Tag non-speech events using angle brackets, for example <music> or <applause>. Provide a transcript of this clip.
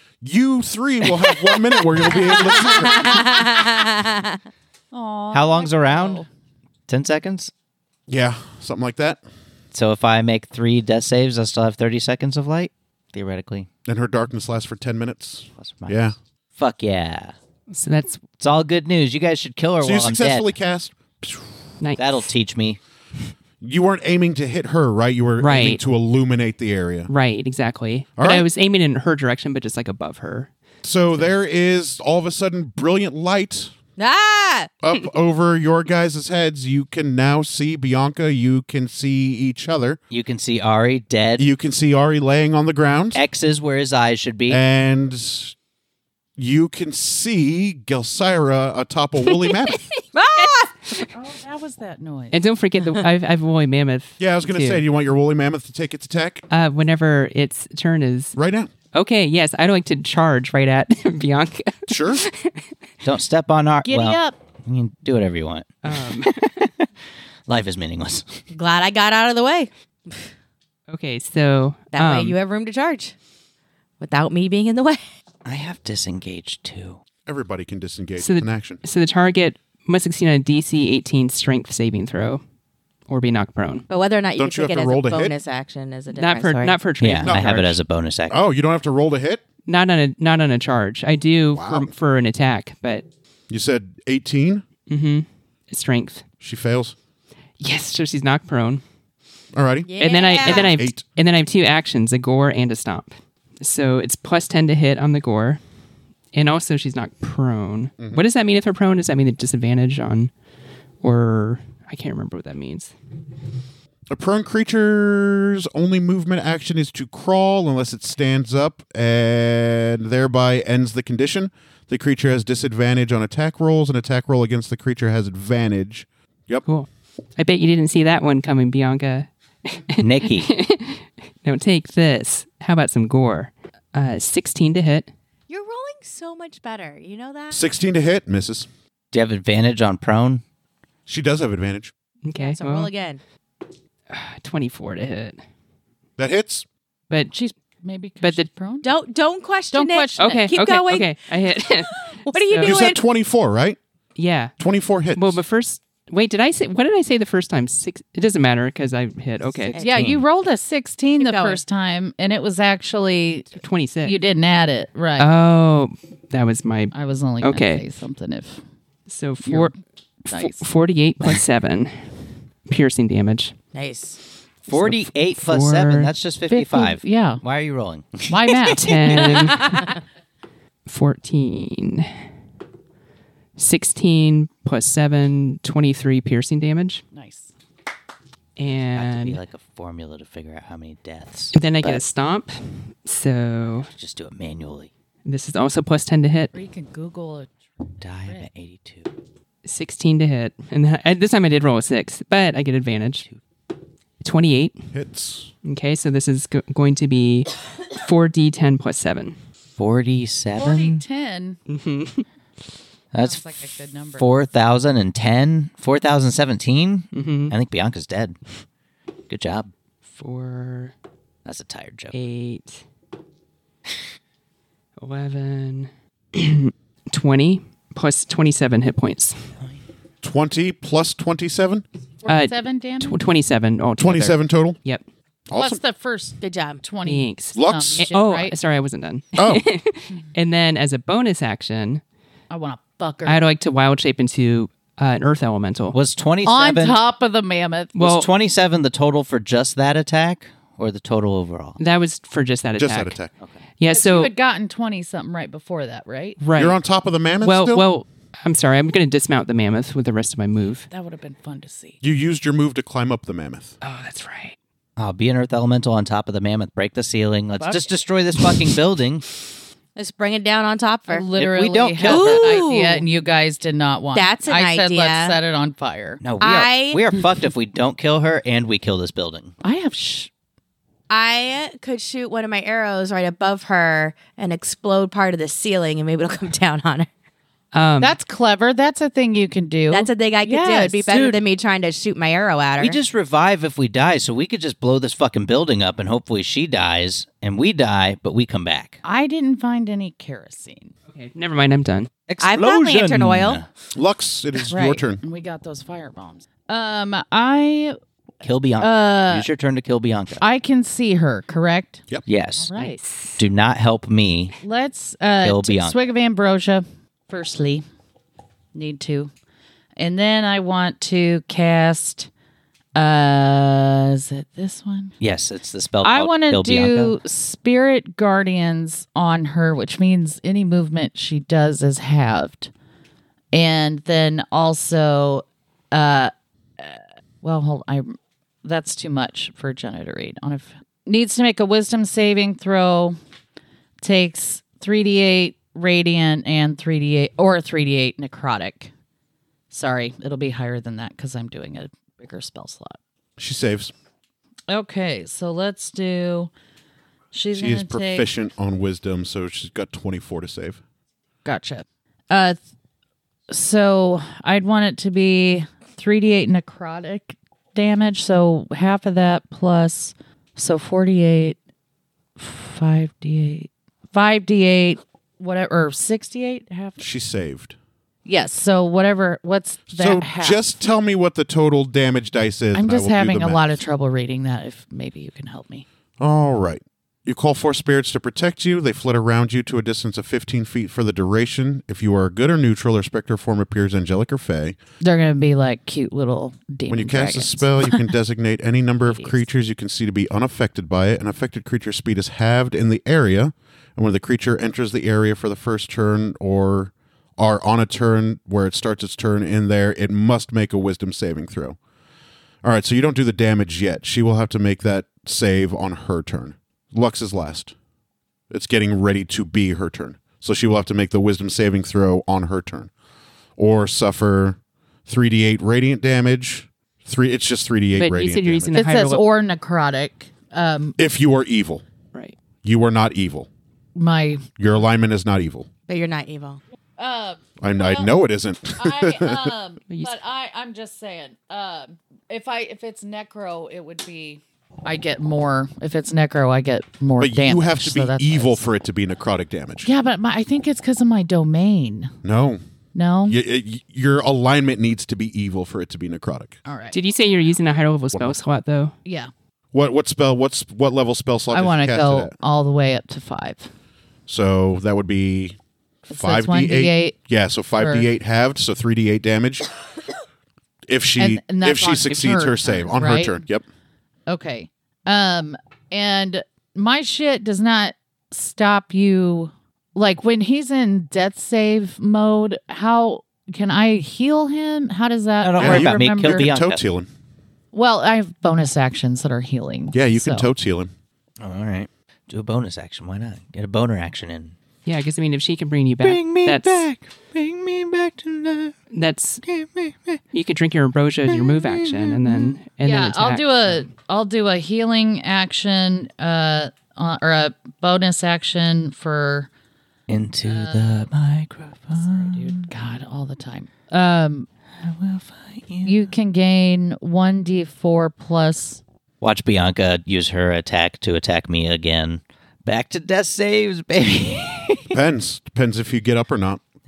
you three will have one <laughs> minute where you'll be able to. Aw, How long's a round? 10 seconds. Yeah, something like that. So if I make three death saves, I still have 30 seconds of light, theoretically. And her darkness lasts for 10 minutes. Plus or minus. Yeah. Fuck yeah. So that's It's all good news. You guys should kill her So while you I'm successfully dead. cast. nice. That'll teach me. You weren't aiming to hit her, right? You were aiming Right. to illuminate the area. Right, exactly. All but right. I was aiming in her direction, but just like above her. So there is all of a sudden brilliant light Ah! <laughs> up over your guys' heads. You can now see Bianca. You can see each other. You can see Ari dead. You can see Ari laying on the ground. X is where his eyes should be. And you can see Gelsira atop a <laughs> woolly mammoth. How was Oh, that noise? And don't forget the I've, I've woolly mammoth. Yeah, I was going to too. say, do you want your woolly mammoth to take its attack? Uh, whenever its turn is Right now. okay, yes, I like to charge right at <laughs> Bianca. Sure. Don't step on our. Giddy well, up. You can do whatever you want. Um, <laughs> Life is meaningless. Glad I got out of the way. okay, so That way um, you have room to charge without me being in the way. <laughs> I have disengaged too. <laughs> Everybody can disengage So with the- an action. so the target must succeed on a DC 18 Strength saving throw, or be knocked prone. But whether or not you Don't can you take have to it as roll a to hit? bonus action is a different Not for story. not for a trade. Yeah, I have it as a bonus action. Oh, you don't have to roll to hit? not on a not on a charge. I do for, for an attack, but You said 18? strength. She fails. Yes, so she's knocked prone. Alrighty. And then I and then I have, Eight. and then I have two actions, a gore and a stomp. So it's plus 10 to hit on the gore. And also she's not prone. Mm-hmm. What does that mean if they're prone? Does that mean a disadvantage on or I can't remember what that means. A prone creature's only movement action is to crawl unless it stands up and thereby ends the condition. The creature has disadvantage on attack rolls. An attack roll against the creature has advantage. Yep. Cool. I bet you didn't see that one coming, Bianca. <laughs> Nikki. Now take this. How about some gore? Uh 16 to hit. You're rolling so much better. You know that? 16 to hit, misses. Do you have advantage on prone? She does have advantage. Okay. So well, roll again. 24 to hit. That hits. But she's maybe 'cause But the- she's prone. Don't don't question Don't it. question Okay. Keep okay, going. Okay. I hit. What are you So- You doing? said 24, right? <laughs> yeah. 24 hits. Well, but first, wait. Did I say what did I say the first time? Six. It doesn't matter because I hit. Okay. Yeah, you Mm. rolled a 16 the going. first time, and it was actually, Twenty six. you didn't add it. Right. Oh, that was my. I was only going to Okay. say something if. So four. dice. Forty eight plus seven. Piercing damage. nice. 48 plus four, 7. That's just 55. <laughs> fifty- yeah. Why are you rolling? Why Matt? 10, 14, 16 plus 7, 23 piercing damage. nice. Have to be And like a formula to figure out how many deaths. then I get a but stomp. So Just do it manually. this is also plus 10 to hit. Or you can Google it. Die I'm at 82. 16 to hit. And then I, this time I did roll a six, but I get advantage. 28. hits. Okay, so this is go- going to be 4d10 plus 7. 47? 40, 10. That's like a good number. 4,010? 4,017? Mm-hmm. I think Bianca's dead. Good job. 4, That's a tired joke. <laughs> 8, 11, <clears throat> 20 plus 27 hit points. 20 plus 27? Uh, 47 damage? Tw- 27 altogether. 27 total. Yep. Awesome. Plus the first Good job. 20. Thanks. Lux. Um, shit, Oh, right? sorry, I wasn't done. Oh, <laughs> And then as a bonus action, I want to fuck her. I'd like to wild shape into uh, an earth elemental. Was On 27 top of the mammoth. Well- was 27 the total for just that attack or the total overall? That was for just that attack. just that attack. Yeah, you so had gotten 20 something right before that, right? right. You're on top of the mammoth well, still? well, I'm sorry. I'm going to dismount the mammoth with the rest of my move. That would have been fun to see. You used your move to climb up the mammoth. Oh, that's right. Oh, be an earth elemental on top of the mammoth. Break the ceiling. Let's just destroy this <laughs> fucking building. Let's bring it down on top for Literally, don't had kill that her- idea, Ooh. and you guys did not want. it. That's an I said, idea. let's set it on fire. No, we I- are, we are fucked if we don't kill her and we kill this building. I have. Sh- I could shoot one of my arrows right above her and explode part of the ceiling, and maybe it'll come <laughs> down on her. Um, That's clever. That's a thing you can do. That's a thing I could do. It'd be Yes, better dude. than me trying to shoot my arrow at her. We just revive if we die, so we could just blow this fucking building up and hopefully she dies and we die, but we come back. I didn't find any kerosene. okay, never mind. I'm done. I've got lantern Explosion. oil. Lux, it is your turn. And we got those fire bombs. Um, I Kill Bianca. uh, Use your turn to kill Bianca. I can see her. Correct. yes. All right. Do not help me. Let's uh, Bill t- Bianca. swig of ambrosia. Firstly, need to, and then I want to cast. Uh, is it this one? Yes, it's the spell. I called want to Kill do Bianca. spirit guardians on her, which means any movement she does is halved, and then also, uh, uh, well, hold, I, that's too much for Jenna to read. On if needs to make a wisdom saving throw, takes three d eight radiant and three d eight or three d eight necrotic. Sorry, it'll be higher than that because I'm doing a bigger spell slot. She saves. Okay, so let's do. She's She is gonna take- proficient on wisdom, so she's got 24 to save. Gotcha. Uh, th- so I'd want it to be three d eight necrotic damage. So half of that plus so forty eight, five d eight, five d eight, whatever, or sixty eight half. She saved. Yes. So whatever. What's that? so half? just tell me what the total damage dice is. I'm and I just will do the having a math. lot of trouble reading that. If maybe you can help me. All right. You call four spirits to protect you. They flit around you to a distance of 15 feet for the duration. If you are good or neutral, or specter form appears angelic or fey. They're gonna be like cute little demon. When you cast dragons. a spell, you can <laughs> designate any number of creatures you can see to be unaffected by it. An affected creature's speed is halved in the area, and when the creature enters the area for the first turn or are on a turn where it starts its turn in there, it must make a wisdom saving throw. All right, so you don't do the damage yet. She will have to make that save on her turn. Lux is last. It's getting ready to be her turn. So she will have to make the wisdom saving throw on her turn or suffer 3d8 radiant damage. Three it's just 3d8 But you radiant. said you're using damage. the It says higher or necrotic. Um, if you are evil, right. you are not evil. my Your alignment is not evil. But you're not evil. um. I, I know it isn't. I <laughs> um but I I'm just saying um if I if it's necro it would be I get more if it's necro I get more <laughs> but damage. you have to so be that's evil nice. for it to be necrotic damage. Yeah, but my, I think it's cuz of my domain. No. No. Y- y- your alignment needs to be evil for it to be necrotic. All right. Did you say you're using a higher level spell slot though? yeah. What what spell? What's what level spell slot? I did you want to cast it go at? all the way up to 5. So that would be says five d 1d8 eight. Yeah, so five d eight halved, so three d eight damage. If she And- and that's if she on succeeds her her save turn, on her right? turn, yep. Okay. Um and my shit does not stop you like when he's in death save mode how can I heal him? How does that? No, don't I worry about me. Kill remember- the Bianca. Totes heal him. Well, I have bonus actions that are healing. Yeah, you can so- totes heal him. All right. Do a bonus action. Why not? Get a boner action in. Yeah, because I mean, if she can bring you back, bring me that's, back, bring me back to life. That's you could drink your ambrosia as your move action, and then and yeah, then I'll do attack. a I'll do a healing action uh, uh or a bonus action for Into the microphone. Uh, dude God all the time. Um, you can gain one d four plus. Watch Bianca use her attack to attack me again. Back to death saves, baby. <laughs> Depends. Depends if you get up or not.